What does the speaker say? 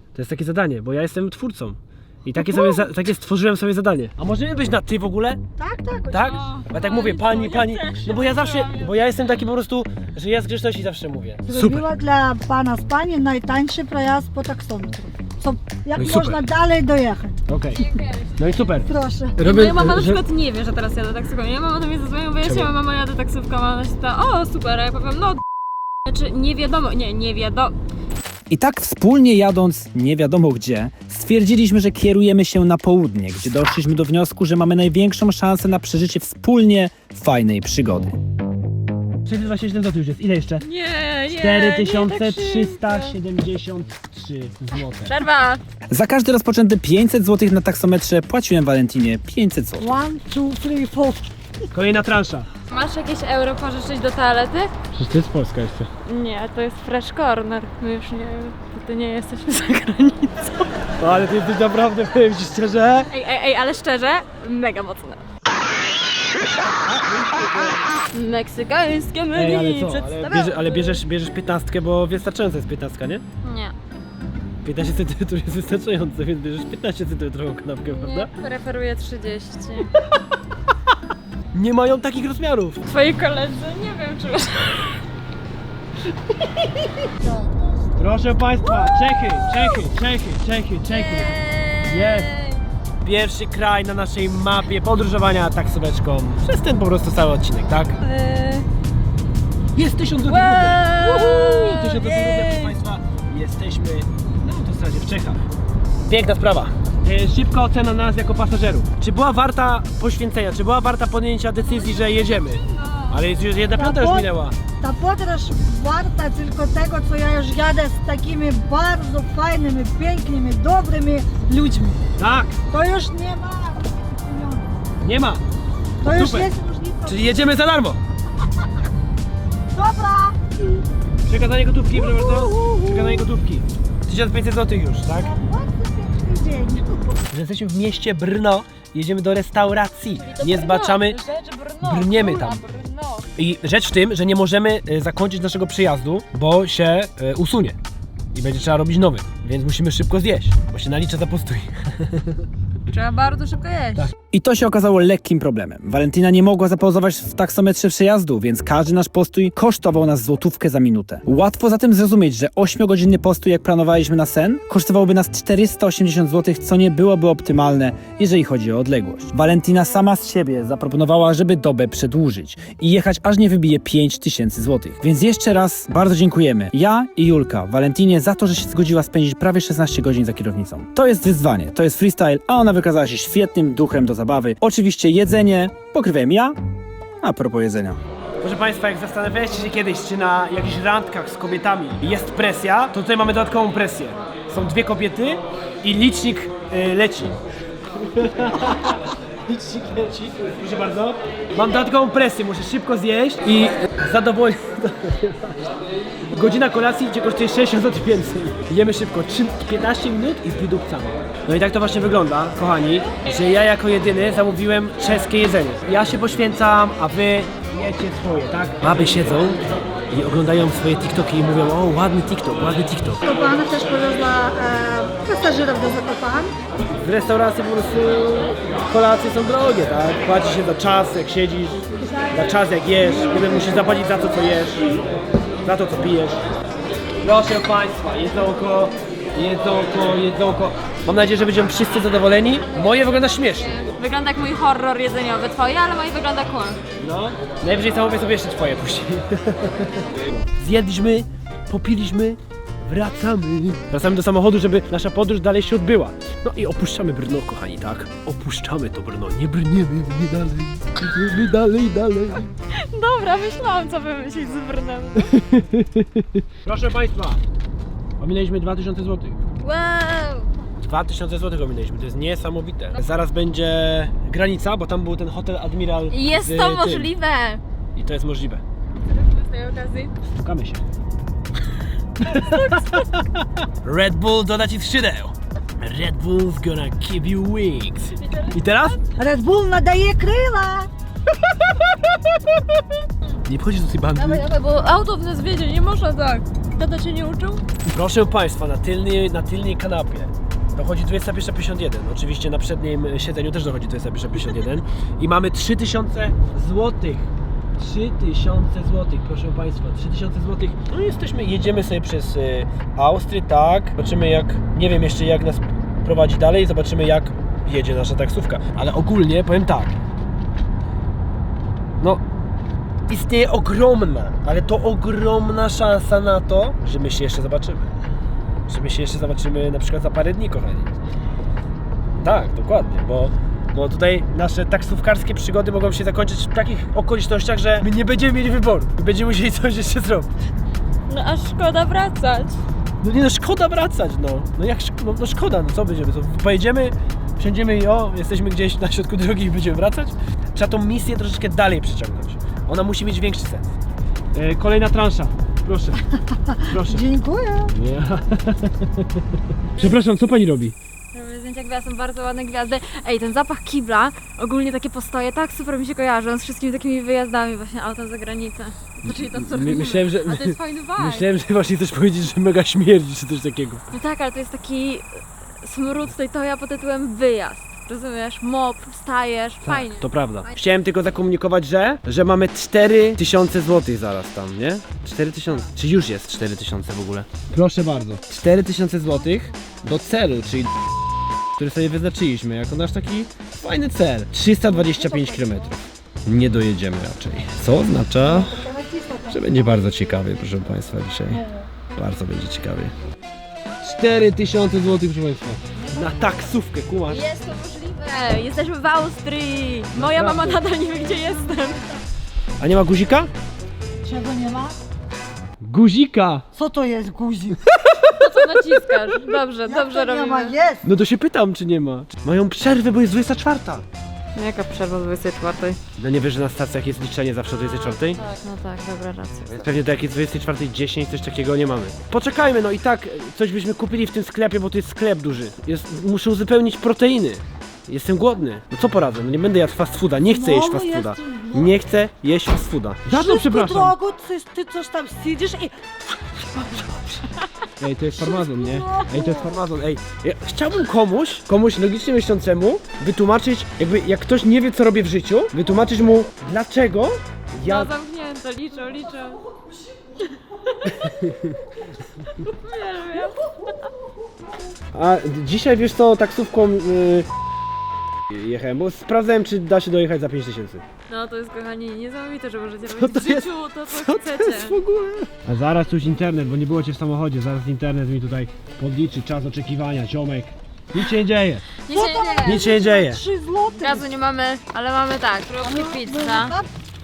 To jest takie zadanie, bo ja jestem twórcą. I takie, sobie, za, takie stworzyłem sobie zadanie. A możemy być na ty w ogóle? Tak, tak. Tak? O, Ja tak mówię, pani, ja pani. No bo ja zawsze, bo ja jestem taki po prostu, że ja z grzeczności zawsze mówię. Super. Zrobiła dla pana z pani najtańszy przejazd po taksometru. Co, jak No i super. można dalej dojechać? Okej. No i super. Proszę. Robię, Moja mama na że- przykład nie wie, że teraz jadę taksówką. Nie, mama do mnie zadzwoniła, bo ja Czemu? się, mama jadę taksówką, a ona się pyta, o super, a ja powiem, no znaczy nie wiadomo, nie, nie wiadomo. I tak wspólnie jadąc nie wiadomo gdzie, stwierdziliśmy, że kierujemy się na południe, gdzie doszliśmy do wniosku, że mamy największą szansę na przeżycie wspólnie fajnej przygody. 627 zł już jest. Ile jeszcze? Nie, nie, nie, tak 4373 zł. Przerwa! Za każde rozpoczęte 500 zł na taksometrze płaciłem Valentinie 500 zł. One, two, three, four. Kolejna transza. Masz jakieś euro pożyczyć do toalety? Przecież to jest Polska jeszcze. Nie, to jest fresh corner. My już nie, to nie jesteśmy za granicą. No, ale ty jesteś naprawdę, powiem ci szczerze. Ej, ej, ej, ale szczerze, mega mocne. Meksykańskie Ej, menu ale co? Ale, przedstawiamy. bierze, ale bierzesz, bierzesz 15, bo wystarczająca jest 15, nie? Nie, 15 cm jest wystarczające, więc bierzesz 15 cm kanapkę, nie, prawda? preferuję 30. Nie mają takich rozmiarów. Twoi koledzy, nie wiem czy... Proszę Państwa, Czechy, Czechy, Czechy, Czechy, Czechy. Jest. Pierwszy kraj na naszej mapie podróżowania taksóweczką przez ten po prostu cały odcinek, tak? Jest 1000 zł. Wow! 1000 zł, proszę Państwa. Jesteśmy na autostradzie w Czechach. Piękna sprawa. E, Szybka ocena nas jako pasażerów. Czy była warta poświęcenia, czy była warta podjęcia decyzji, że jedziemy? Ale jest już jedna piąta już minęła. Ta podróż warta tylko tego, co ja już jadę z takimi bardzo fajnymi, pięknymi, dobrymi ludźmi. Tak, To już nie ma nie ma. To już Super. jest różnica. Czyli jedziemy za darmo. Dobra! Przekazanie gotówki, proszę bardzo. Przekazanie gotówki. 1500 zł już, tak? Bardzo piękny dzień. Że jesteśmy w mieście Brno, jedziemy do restauracji. Nie zbaczamy, brniemy tam. I rzecz w tym, że nie możemy e, zakończyć naszego przyjazdu, bo się e, usunie. I będzie trzeba robić nowy. Więc musimy szybko zjeść, bo się nalicza za postój. Trzeba bardzo szybko jeść. I to się okazało lekkim problemem. Walentyna nie mogła zapauzować w taksometrze przejazdu, więc każdy nasz postój kosztował nas złotówkę za minutę. Łatwo zatem zrozumieć, że 8-godzinny postój, jak planowaliśmy na sen, kosztowałby nas 480 zł, co nie byłoby optymalne, jeżeli chodzi o odległość. Walentyna sama z siebie zaproponowała, żeby dobę przedłużyć i jechać aż nie wybije 5000 zł. Więc jeszcze raz bardzo dziękujemy. Ja i Julka Walentynie za to, że się zgodziła spędzić prawie 16 godzin za kierownicą. To jest wyzwanie, to jest freestyle, a ona wykazała się świetnym duchem do zabawy. Oczywiście jedzenie pokrywałem ja, a propos jedzenia. Proszę Państwa, jak zastanawialiście się kiedyś, czy na jakichś randkach z kobietami jest presja, to tutaj mamy dodatkową presję. Są dwie kobiety i licznik y, leci. licznik leci, proszę bardzo. Mam dodatkową presję, muszę szybko zjeść i zadowolić. Godzina kolacji Cię kosztuje 60 zł więcej. Jemy szybko, 3, 15 minut i wydupcamy. No i tak to właśnie wygląda, kochani, że ja jako jedyny zamówiłem czeskie jedzenie. Ja się poświęcam, a wy jecie swoje, tak? Baby siedzą i oglądają swoje TikToki i mówią, o ładny TikTok, ładny TikTok. Zakopane też powiozła e, pasażerów do Zakopan. W restauracji po prostu kolacje są drogie, tak? Płaci się za czas, jak siedzisz, za czas, jak jesz. Potem musisz zapłacić za to, co jesz, za to, co pijesz. Proszę Państwa, jedzonko, jedzonko, jedzonko. Mam nadzieję, że będziemy wszyscy zadowoleni. Moje wygląda śmiesznie. Wygląda jak mój horror jedzeniowy. Twoje, ale moje wygląda cool. No, najwyżej zamówię sobie jeszcze twoje później. Zjedliśmy, popiliśmy, wracamy. Wracamy do samochodu, żeby nasza podróż dalej się odbyła. No i opuszczamy Brno, kochani, tak? Opuszczamy to Brno, nie brniemy nie dalej. Idziemy dalej, dalej. Dobra, myślałam co wymyślić z Brnem. Proszę Państwa, ominęliśmy 2000 zł. Wow! 2000 zł ominęliśmy, to jest niesamowite. Zaraz będzie granica, bo tam był ten hotel Admiral. Jest z to tym. możliwe! I to jest możliwe. Z tej okazji. Szukamy się. Red Bull doda ci skrzydeł. Red Bull's gonna give you wings. I teraz? Red Bull nadaje kryła! Nie wchodzisz do tej bandy. Dawaj, dawaj, bo auto w nas wiedzie, nie można tak. Tata cię nie uczył? Proszę Państwa, na tylnej, na tylnej kanapie dochodzi 21.51. Oczywiście na przednim siedzeniu też dochodzi 21.51. I mamy 3000 złotych. 3000 złotych, proszę Państwa, 3000 złotych. No jesteśmy, jedziemy sobie przez y, Austrię, tak. Zobaczymy jak, nie wiem jeszcze jak nas prowadzi dalej, zobaczymy jak jedzie nasza taksówka. Ale ogólnie powiem tak. No, istnieje ogromna, ale to ogromna szansa na to, że my się jeszcze zobaczymy. Że my się jeszcze zobaczymy na przykład za parę dni, kochani. Tak, dokładnie, bo, bo tutaj nasze taksówkarskie przygody mogą się zakończyć w takich okolicznościach, że my nie będziemy mieli wyboru. My będziemy musieli coś jeszcze zrobić. No a szkoda wracać. No nie no, szkoda wracać, no. No jak, szk- no, no szkoda, no co będziemy, co pojedziemy, wsiądziemy i o, jesteśmy gdzieś na środku drogi i będziemy wracać? Trzeba tą misję troszeczkę dalej przeciągnąć. Ona musi mieć większy sens. E, kolejna transza, proszę, proszę. Dziękuję. Przepraszam, co pani robi? Zdjęcia gwiazd, są bardzo ładne gwiazdy. Ej, ten zapach kibla, ogólnie takie postoje, tak super mi się kojarzą z wszystkimi takimi wyjazdami właśnie autem za granicę. Czyli to co My, robimy. myślałem, że, A to jest fajny vibe. myślałem, że właśnie chcesz powiedzieć, że mega śmierdzi, czy coś takiego. No tak, ale to jest taki smród tej toja pod tytułem wyjazd. Rozumiesz? Mop, stajesz, fajnie. To prawda. Chciałem tylko zakomunikować, że, że mamy 4000 zł zaraz tam, nie? 4000. Czy już jest 4000 w ogóle? Proszę bardzo. 4000 zł do celu, czyli który sobie wyznaczyliśmy jako nasz taki fajny cel. 325 km. Nie dojedziemy raczej. Co oznacza, że będzie bardzo ciekawie, proszę Państwa, dzisiaj. Bardzo będzie ciekawie. 4000 zł, proszę Państwa. Na taksówkę, kumasz. Jest to możliwe! Jesteśmy w Austrii! Moja mama nadal nie wie, gdzie jestem. A nie ma guzika? Czego nie ma? Guzika! Co to jest guzik? Naciskasz? Dobrze, dobrze to nie ma? robimy. Jest! No to się pytam, czy nie ma. Mają przerwę, bo jest 24. Jaka przerwa o 24? No nie wiesz, że na stacjach jest liczenie zawsze o 24? Tak, no tak, dobra, racja. Pewnie do jakiej 24.10 coś takiego nie mamy. Poczekajmy, no i tak e, coś byśmy kupili w tym sklepie, bo to jest sklep duży. Jest, muszę uzupełnić proteiny. Jestem głodny. No co poradzę? No nie będę jadł fast fooda. Nie chcę jeść No, fast ja fooda. chcę- Nie chcę jeść fast fooda. Za to przepraszam. drogo, ty, ty coś tam siedzisz i Ej, to jest farmazon, nie? Ej, to jest farmazon. Ej, ja chciałbym komuś, komuś logicznie myślącemu wytłumaczyć, jakby jak ktoś nie wie co robię w życiu, wytłumaczyć mu dlaczego ja... No zamknięte, liczę, liczę. A dzisiaj wiesz co, taksówką yy, jechałem, bo sprawdzałem czy da się dojechać za 5000. No to jest kochani niesamowite, że możecie Co robić to w jest? życiu to, co, Co to chcecie. jest w ogóle? A zaraz tuż internet, bo nie było cię w samochodzie, zaraz internet mi tutaj podliczy czas oczekiwania, ziomek. Nic się nie dzieje, Nic się nie dzieje. nic się nie dzieje. 3 złote. Gazu nie mamy, ale mamy tak, próbki pizza,